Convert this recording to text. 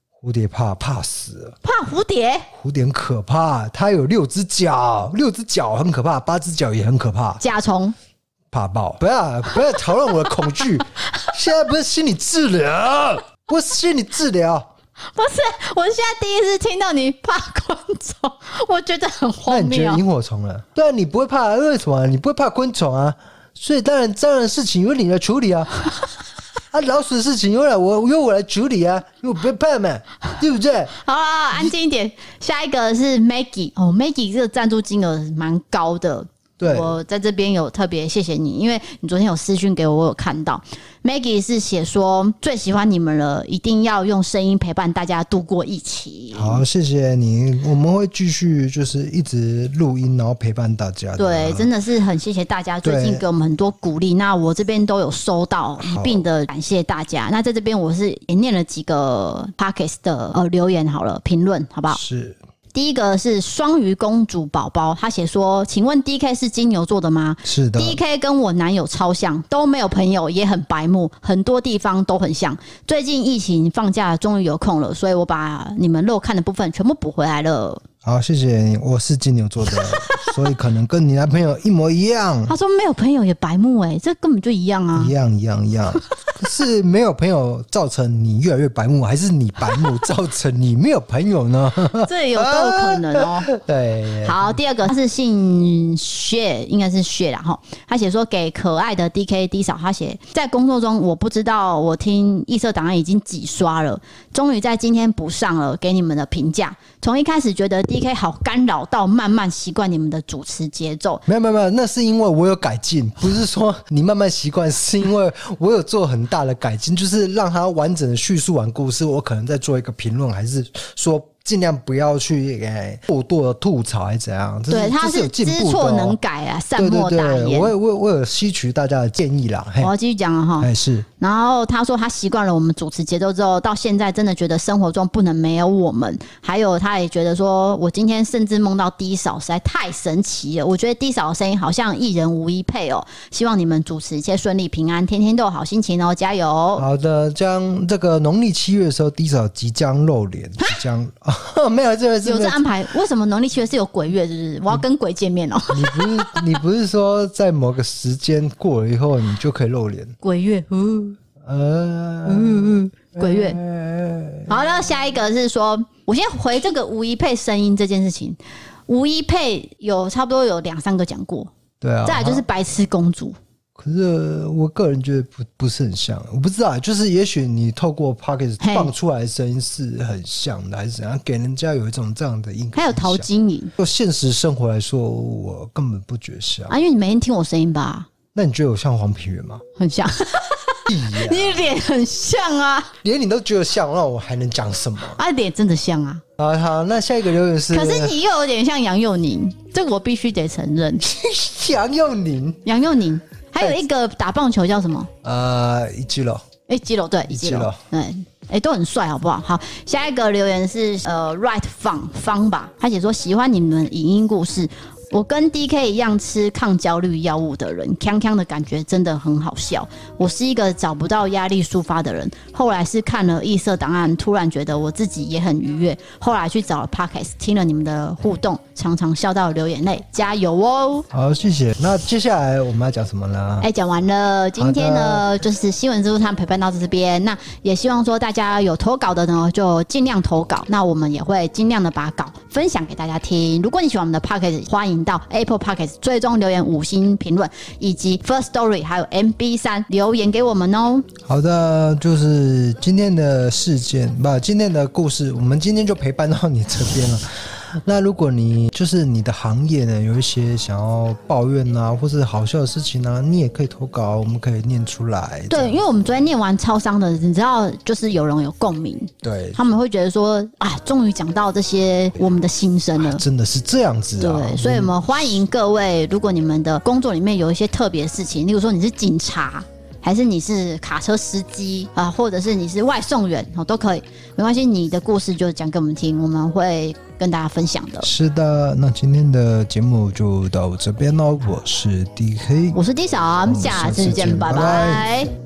蝴蝶怕怕死了，怕蝴蝶？蝴蝶很可怕，它有六只脚，六只脚很可怕，八只脚也很可怕。甲虫？怕爆！不要不要讨论我的恐惧，现在不是心理治疗，不是心理治疗。不是，我现在第一次听到你怕昆虫， 我觉得很那荒你觉谬得。萤火虫呢？对啊，你不会怕，因为什么？你不会怕昆虫啊，所以当然当然事情由你来处理 啊。啊，老鼠的事情由来我由我来处理啊，因为我不会怕嘛，对不对？好啦，安静一点。下一个是 Maggie 哦，Maggie 这个赞助金额蛮高的。对我在这边有特别谢谢你，因为你昨天有私讯给我，我有看到 Maggie 是写说最喜欢你们了，一定要用声音陪伴大家度过疫情。好，谢谢你，我们会继续就是一直录音，然后陪伴大家的。对，真的是很谢谢大家对最近给我们很多鼓励，那我这边都有收到，一并的感谢大家。那在这边我是也念了几个 pockets 的呃留言好了，评论好不好？是第一个是双鱼公主宝宝，她写说：“请问 D K 是金牛座的吗？”是的， D K 跟我男友超像，都没有朋友，也很白目，很多地方都很像。最近疫情放假，终于有空了，所以我把你们漏看的部分全部补回来了。好，谢谢你，我是金牛座 的，所以可能跟你男朋友一模一样。他说没有朋友也白目、欸，哎，这根本就一样啊一。样一样一 样，可是没有朋友造成你越来越白目，还是你白 目造成你没有朋友呢？这有都有可能哦、 对，好，第二个他是姓谢，应该是谢啦哈。他写说给可爱的 D K D 嫂，他写在工作中我不知道我听异色档案已经几刷了，终于在今天补上了给你们的评价。从一开始觉得 D K 好干扰，到慢慢习惯你们的主持节奏。没有没有没有，那是因为我有改进，不是说你慢慢习惯，是因为我有做很大的改进，就是让他完整的叙述完故事，我可能再做一个评论，还是说尽量不要去诶过度的吐槽，还是怎样？这对，他这是有进知步的错哦能改啊，善对莫对大对，焉。哦我有我有我有吸取大家的建议啦，嘿我，要继续讲了哈。哎是，然后他说他习惯了我们主持节奏之后，到现在真的觉得生活中不能没有我们。还有他也觉得说，我今天甚至梦到低嫂，实在太神奇了。我觉得低嫂的声音好像一人无一配哦。希望你们主持一切顺利平安，天天都有好心情哦，加油！好的，将这个农历七月的时候，低潮即将露脸，即将 没有这个这有这个，安排，为什么农历七月是有鬼月？是不是？我要跟鬼见面哦。你不是你不是说在某个时间过了以后，你就可以露脸？鬼月，呜呃，嗯嗯，鬼月。呃好，那下一个是说，我先回这个吴一佩声音这件事情。吴一佩有差不多有两三个讲过，对啊，再来就是白痴公主，可是我个人觉得不不是很像，我不知道，就是也许你透过 p o c k e t 嘿放出来的声音是很像的，还是怎样，给人家有一种这样的印象。还有陶晶莹就现实生活来说，我根本不觉得像。啊，因为你每天听我声音吧，那你觉得我像黄品源吗？很像，屁呀、 你脸很像啊，连你都觉得像，那我还能讲什么？啊脸真的像啊，啊，好，那下一个留言是，啊可是你又有点像杨佑宁，这个我必须得承认， 杨佑宁，杨佑宁，还有一个打棒球叫什么？呃，一句了，哎、基隆对，基基隆隆，嗯，哎、都很帅，好不好？好，下一个留言是呃，right 方方吧，他写说喜欢你们影音故事，我跟 D K 一样吃抗焦虑药物的人，康康的感觉真的很好笑。我是一个找不到压力抒发的人，后来是看了异色档案，突然觉得我自己也很愉悦，后来去找了 Podcast，听了你们的互动，常常笑到流眼泪，加油哦！好，谢谢。那接下来我们要讲什么呢？哎、讲完了，今天呢就是新闻之路他们陪伴到这边，那也希望说大家有投稿的呢就尽量投稿，那我们也会尽量的把稿分享给大家听。如果你喜欢我们的 p o c k e t 欢迎到 Apple p o c k e t 最终留言五星评论，以及 First Story 还有 MB 三留言给我们哦。好的，就是今天的事件，不，今天的故事，我们今天就陪伴到你这边了。 那如果你就是你的行业呢，有一些想要抱怨啊，或是好笑的事情啊，你也可以投稿，我们可以念出来。这对，样因为我们昨天念完超商的，你知道，就是有人有共鸣，对，他们会觉得说啊，终于讲到这些我们的心声了。真的是这样子啊。对，所以我们欢迎各位，如果你们的工作里面有一些特别的事情，例如说你是警察，还是你是卡车司机啊、或者是你是外送员哦，都可以，没关系，你的故事就讲给我们听，我们会跟大家分享的。是的，那今天的节目就到这边喽。我是 DK，我是 D 嫂，我们下次见，拜拜拜拜